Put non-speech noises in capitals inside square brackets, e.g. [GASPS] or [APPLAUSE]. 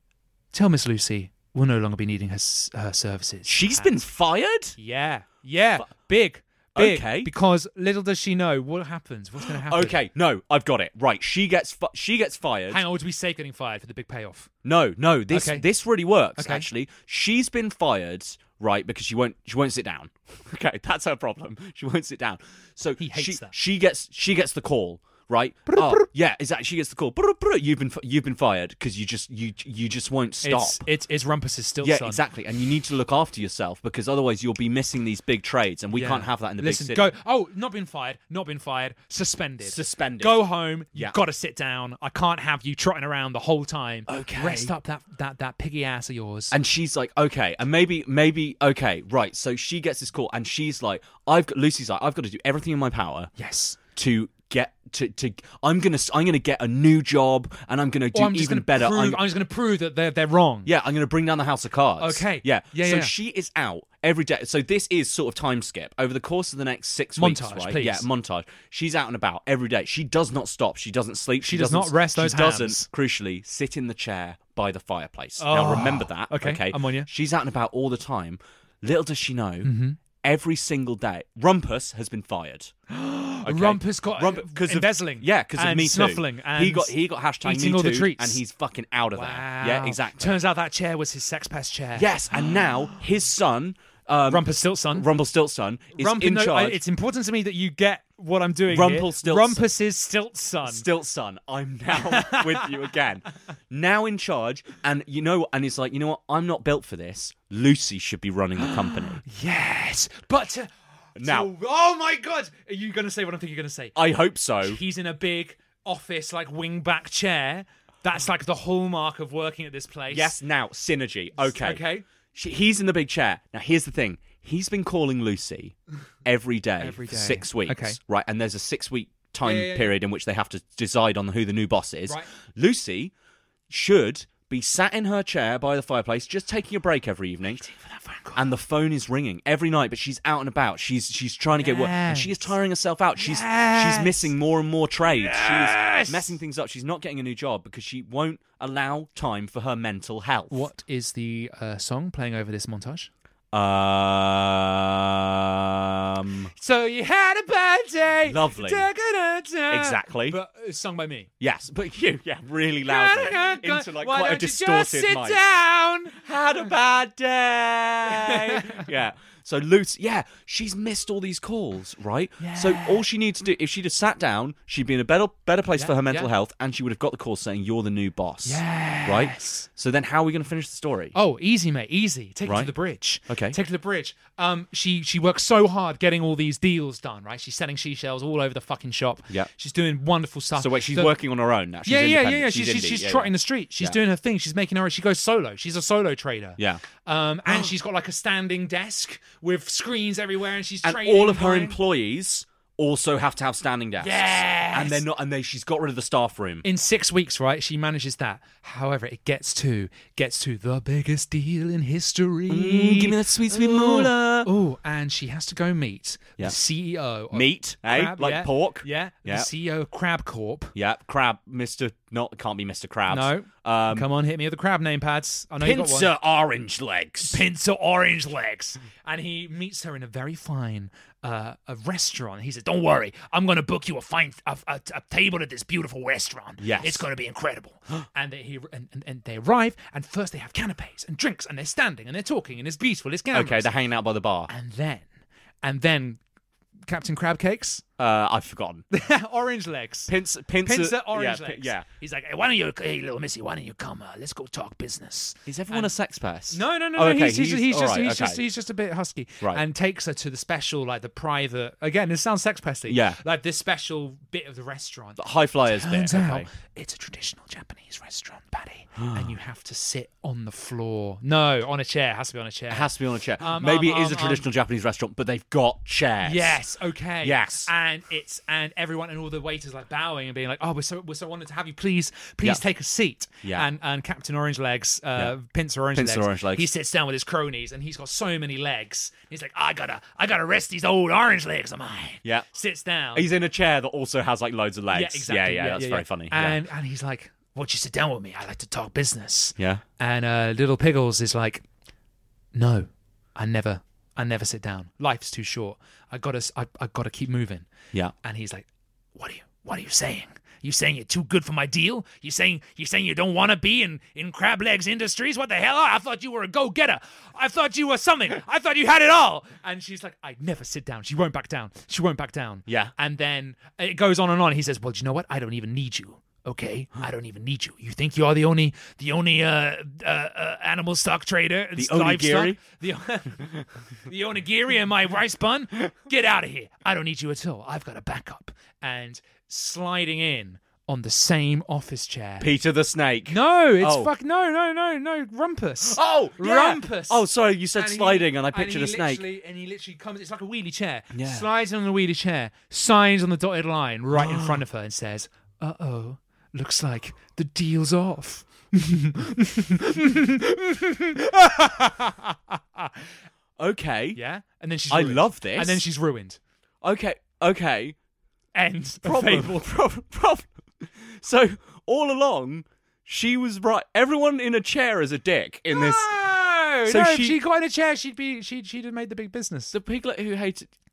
Tell Miss Lucy we'll no longer be needing her s- her services. She's And- been fired. Yeah, yeah, big, big. Okay. Because little does she know what happens. What's going to happen? Okay, no, I've got it. Right, she gets fi- she gets fired. Hang on, do we say getting fired for the big payoff? No, no, this Okay. this really works Okay. actually. She's been fired, right, because she won't she won't sit down. [LAUGHS] Okay, that's her problem. She won't sit down. So He hates she that. she gets she gets the call, right? Oh, yeah, exactly. She gets the call. Brr, brr, You've been fi- you've been fired because you just you you just won't stop. It's it's, it's Rumpus's still yeah, son. exactly. And you need to look after yourself because otherwise you'll be missing these big trades, and we Yeah. can't have that in the Listen, big city. go. Oh, not been fired. Not been fired. Suspended. Suspended. Go home. Yeah. You've got to sit down. I can't have you trotting around the whole time. Okay. Rest up that that that piggy ass of yours. And she's like, okay, and maybe, maybe, okay, right. So she gets this call, and she's like, I've got Lucy's like, I've got to do everything in my power yes. to get to to. I'm gonna I'm gonna get a new job, and I'm gonna do Or I'm just even gonna better. Prove, I'm- I'm, just going to prove that they're they're wrong. yeah, I'm gonna bring down the house of cards. Okay. yeah, Yeah, So yeah. she is out every day. So this is sort of time skip over the course of the next six Montage, weeks, right? please. Yeah, montage. She's out and about every day. She does not stop. She doesn't sleep. She, She does doesn't- not rest She those doesn't. hands. Crucially, sit in the chair by the fireplace. now Oh, remember that. okay, I'm on Mm-hmm. you. She's out and about all the time. Little does she know. Every single day, Rumpus has been fired. Okay. Rumpus got of- embezzling yeah, because of and me too. snuffling he and got he got hashtag eating me all the too, treats. and he's fucking out of Wow. there. Yeah, exactly. Turns out that chair was his sex pest chair. Yes, and now his son, um, Rumpelstiltskin. Rumpelstiltskin, is Rump- in no, I- charge. it's important to me that you get what I'm doing. Rumpelstiltskin. Rumpus's Stiltson. Still, son, I'm now [LAUGHS] with you again. Now in charge, and you know, and it's like, you know what? I'm not built for this. Lucy should be running the [GASPS] company. yes, but to- Now- to- oh my god, are you going to say what I think you're going to say? I hope so. He's in a big office, like wing back chair. That's like the hallmark of working at this place. Yes, now synergy. Okay, Okay. She, he's in the big chair. Now here's the thing. He's been calling Lucy every day, [LAUGHS] Every for day. six weeks, Okay. right? And there's a six week time Yeah, yeah, yeah. period in which they have to decide on who the new boss is. Right. Lucy should be sat in her chair by the fireplace, just taking a break every evening. And the phone is ringing every night, but she's out and about. She's she's trying to get work, and she is tiring herself out. She's she's missing more and more trades. She's messing things up. She's not getting a new job because she won't allow time for her mental health. What is the uh, song playing over this montage? Um. So you had a bad day. Lovely. Da-ga-da-da. Exactly. But it's sung by me. Yes, but you, yeah, really loudly into like Why quite a don't distorted you just sit mic. down? Had a bad [LAUGHS] day. yeah. So Lucy, yeah, she's missed all these calls, right? So all she needs to do, if she'd have sat down, she'd be in a better better place for her mental yeah. health, and she would have got the call saying, "You're the new boss." Right. So then, how are we going to finish the story? Oh, easy, mate, easy. Take it Right. to the bridge. Okay. Take it to the bridge. Um, she she works so hard getting all these deals done, right? She's selling seashells all over the fucking shop. Yeah. She's doing wonderful stuff. so wait, she's The- working on her own now. She's Oh, yeah, yeah, yeah, independent. yeah. She's she's, indie. she's Yeah, trotting yeah. the street. She's Yeah. doing her thing. She's making her. She goes solo. She's a solo trader. Yeah. Um, [GASPS] and she's got like a standing desk with screens everywhere, and she's and trading all of her buying. employees also have to have standing desks. Yes! And they're not and they she's got rid of the staff room. In six weeks, right, she manages that. However, it gets to gets to the biggest deal in history. Mm, give me that sweet, sweet moolah. Oh, and she has to go meet Yeah. the CEO of Meat, eh? Crab, like yeah. pork. Yeah. Yeah. The CEO of Crab Corp. Yeah, crab, Mister. Not can't be Mister Crabs. No. um, Come on, hit me with the crab name pads. I know you've got one. pincer orange legs. Pincer [LAUGHS] Orange Legs. And he meets her in a very fine uh, a restaurant. He says, Don't worry, I'm going to book you a fine a, a, a table at this beautiful restaurant. Yes. It's going to be [GASPS] incredible. and, they, he, and, and, and they arrive, and first they have canapes and drinks, and they're standing and they're talking, and it's beautiful. It's cameras. Okay, they're hanging out by the bar. and then, and then [LAUGHS] Captain Crabcakes, Uh, I've [LAUGHS] forgotten. Orange Legs. Pincer, pincer, Pincer Orange yeah, pi- Legs. Yeah. He's like, hey, why don't you, hey, little missy, why don't you come? Uh, let's go talk business. Is everyone a sex pest? No, no, no, Oh, no. okay, he's, he's, he's all just right, he's okay. just he's just a bit husky, Right. and takes her to the special, like the private. Again, this sounds sex pesty. Yeah. like this special bit of the restaurant. The high flyers Turns bit. out Okay. it's a traditional Japanese restaurant, Paddy, and you have to sit on the floor. No, on a chair. It Has to be on a chair. It has to be on a chair. Um, Maybe um, it is a um, traditional Japanese restaurant, but they've got chairs. Yes. Okay. Yes. And it's and everyone and all the waiters like bowing and being like, "Oh, we're so we're so honored to have you. Please, please Yeah. take a seat." Yeah. And and Captain Orange Legs, uh, Yeah. Pincer Orange Pincer Legs, Orange Legs. he sits down with his cronies and he's got so many legs. He's like, "I gotta, I gotta rest these old orange legs of mine." Yeah. Sits down. He's in a chair that also has like loads of legs. yeah, exactly. Yeah, yeah, that's very funny. Yeah. And and he's like, "Won't you sit down with me? I like to talk business." yeah. And uh, little Piggles is like, "No, I never, I never sit down. Life's too short. I gotta, s- I, I gotta keep moving." Yeah. And he's like, "What are you? What are you saying? You saying you're too good for my deal? You saying you saying you don't want to be in in Crab Legs Industries? What the hell? I thought you were a go getter. I thought you were something. I thought you had it all." And she's like, "I never sit down. She won't back down. She won't back down." Yeah. And then it goes on and on. He says, "Well, do you know what? I don't even need you." Okay, I don't even need you. You think you're the only, the only uh, uh, uh, animal stock trader, and The onigiri? livestock- the, [LAUGHS] the onigiri and my rice bun. Get out of here. I don't need you at all. I've got a backup. And sliding in on the same office chair. Peter the Snake. no, it's Oh. fuck. No, no, no, no. Rumpus. Oh, yeah. rumpus. Oh, sorry, you said he- sliding, and I pictured he a snake. literally- And he literally comes. It's like a wheelie chair. Yeah. Slides on the wheelie chair. Signs on the dotted line right in [GASPS] front of her and says, "Uh oh, looks like the deal's off." [LAUGHS] Okay. yeah, and then she's. I ruined. love this. And then she's ruined. Okay. Okay. End. of Problem. [LAUGHS] Fable. Problem. Problem. So all along, she was right. Everyone in a chair is a dick in this. Ah! No, So no, she- if she got in a chair, she'd be she she'd have made the big business. The piglet who hated.